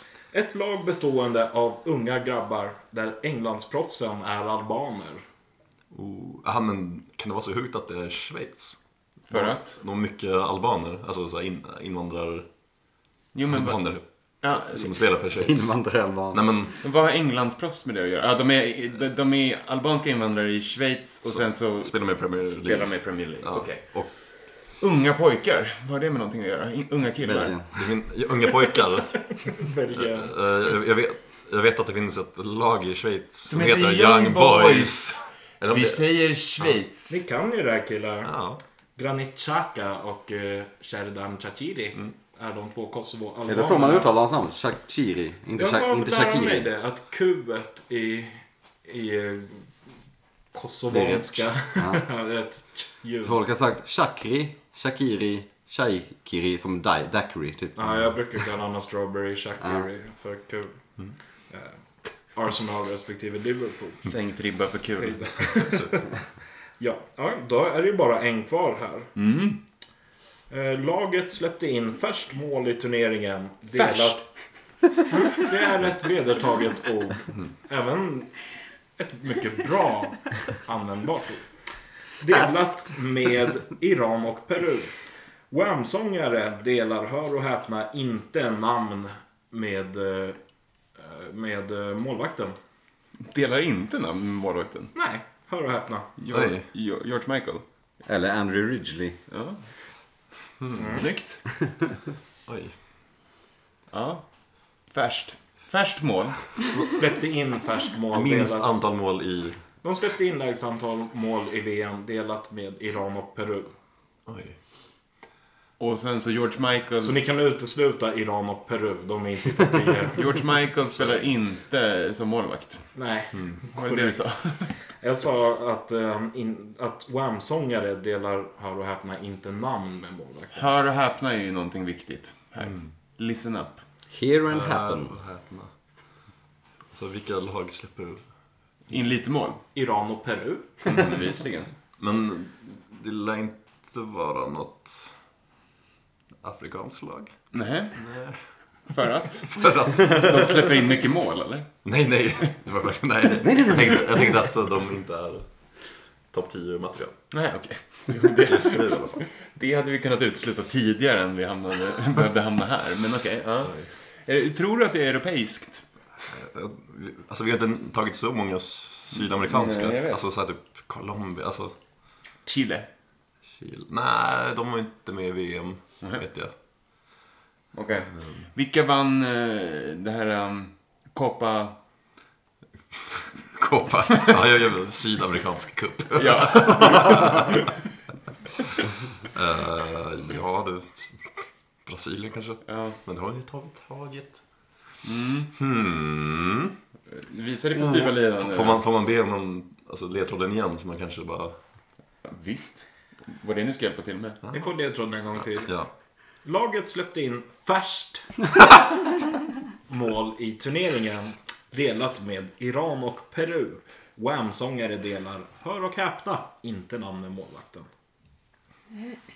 Ett lag bestående av unga grabbar där Englandsproffsen är albaner. Oh, aha, men kan det vara så sjukt att det är Schweiz? För att? De har mycket albaner, alltså så här in, invandrar... Jo, men vad... Albaner Ja, som spelar för Schweiz. Invandrarelvan. Nej men, men vad har Englandsproffs med det att göra? Ja, de, är, de, de är albanska invandrare i Schweiz och Så- sen så spelar med i Premier League. spelar de i Premier League. Ja. Okej. Och Unga pojkar, vad har det med någonting att göra? In, unga Belgien. killar? det fin- unga pojkar. eh, Belgien. jag, jag, vet, jag vet att det finns ett lag i Schweiz som, heter heter Young Young, Boys. Boys. Eller om Vi det- säger Schweiz. Ni kan ju det här killar. Ja. Granit Xhaka och eh, Sherdan Chachiri är de två Kosovo-albanerna. Mm. Är det så man uttalar hans namn? Shakiri? Inte, Ja, Shak- varför inte lär de mig Shakiri? det? Att kubet i i eh, kosovanska. Ja. Ja, det är ett tsch ljud. Folk har sagt Shakri, Shakiri, Shaikiri som di- Daiquiri typ. Ja, jag brukar kalla honom Strawberry Shaqiri för kul. Mm. Eh, Arsenal respektive Liverpool. Mm. Säng Pribba för kul. Ja, ja, då är det ju bara en kvar här. Eh, Laget släppte in färskt mål i turneringen. Delat... Färskt? Mm, Det är ett vedertaget ord. Även ett mycket bra användbart ord. Delat med Iran och Peru. Wham-sångare delar, hör och häpna, inte namn med, eh, med eh, målvakten. Delar inte namn med målvakten. Nej, hör och häpna. George, Oj. George Michael. Eller Andrew Ridgely. Ja. Hmm. Mm. Snyggt. Oj. Ja. Färskt. Färskt mål. Släppte in färskt mål. Minst delat- antal mål i... De släppte in lägst antal mål i VM delat med Iran och Peru. Oj. Och sen så George Michael. Så ni kan utesluta Iran och Peru. De är inte i topp 10. George Michael spelar inte som målvakt. Nej. Var det det du sa? Mm. Jag sa att, eh, in, att Wham-sångare delar, hör och häpna, inte namn med målvakten. Hör och häpna är ju någonting viktigt. Här. Listen up. Here and happen. Häpna. Alltså vilka lag släpper... In lite mål. Iran och Peru. Bevisligen. Men det lär inte vara något afrikanskt lag. Nej. För att? För att de släpper in mycket mål, eller? Nej, nej. Det var verkligen... Nej, nej. Jag, tänkte, jag tänkte att de inte är topp 10-material. Nej, okej. Just nu i alla fall. Det hade vi kunnat utesluta tidigare än vi hamnade, behövde hamna här. Men okej. ja. Är det- Tror du att det är europeiskt? Alltså vi har inte tagit så många s- sydamerikanska. Nej, jag vet. alltså så här, typ Colombia, alltså Chile. Chile. Nej, de var inte med i VM, vet jag. Okej. Mm. Vilka vann eh, det här um, Copa... Copa. Ja, jag gör en sydamerikansk cup. Ja. Eh, ja, du. Brasilien kanske. ja. Men det har ju tagit taget. Mm. Hmm. Visa dig på styva linan nu. Får man, får man be om någon, alltså ledtråden igen så man kanske bara... Visst. Vad det nu ska hjälpa till med. Ni får ledtråden en gång till. Ja. Laget släppte in färskt mål i turneringen delat med Iran och Peru. Wham-sångare delar, hör och häpna, inte namn med målvakten.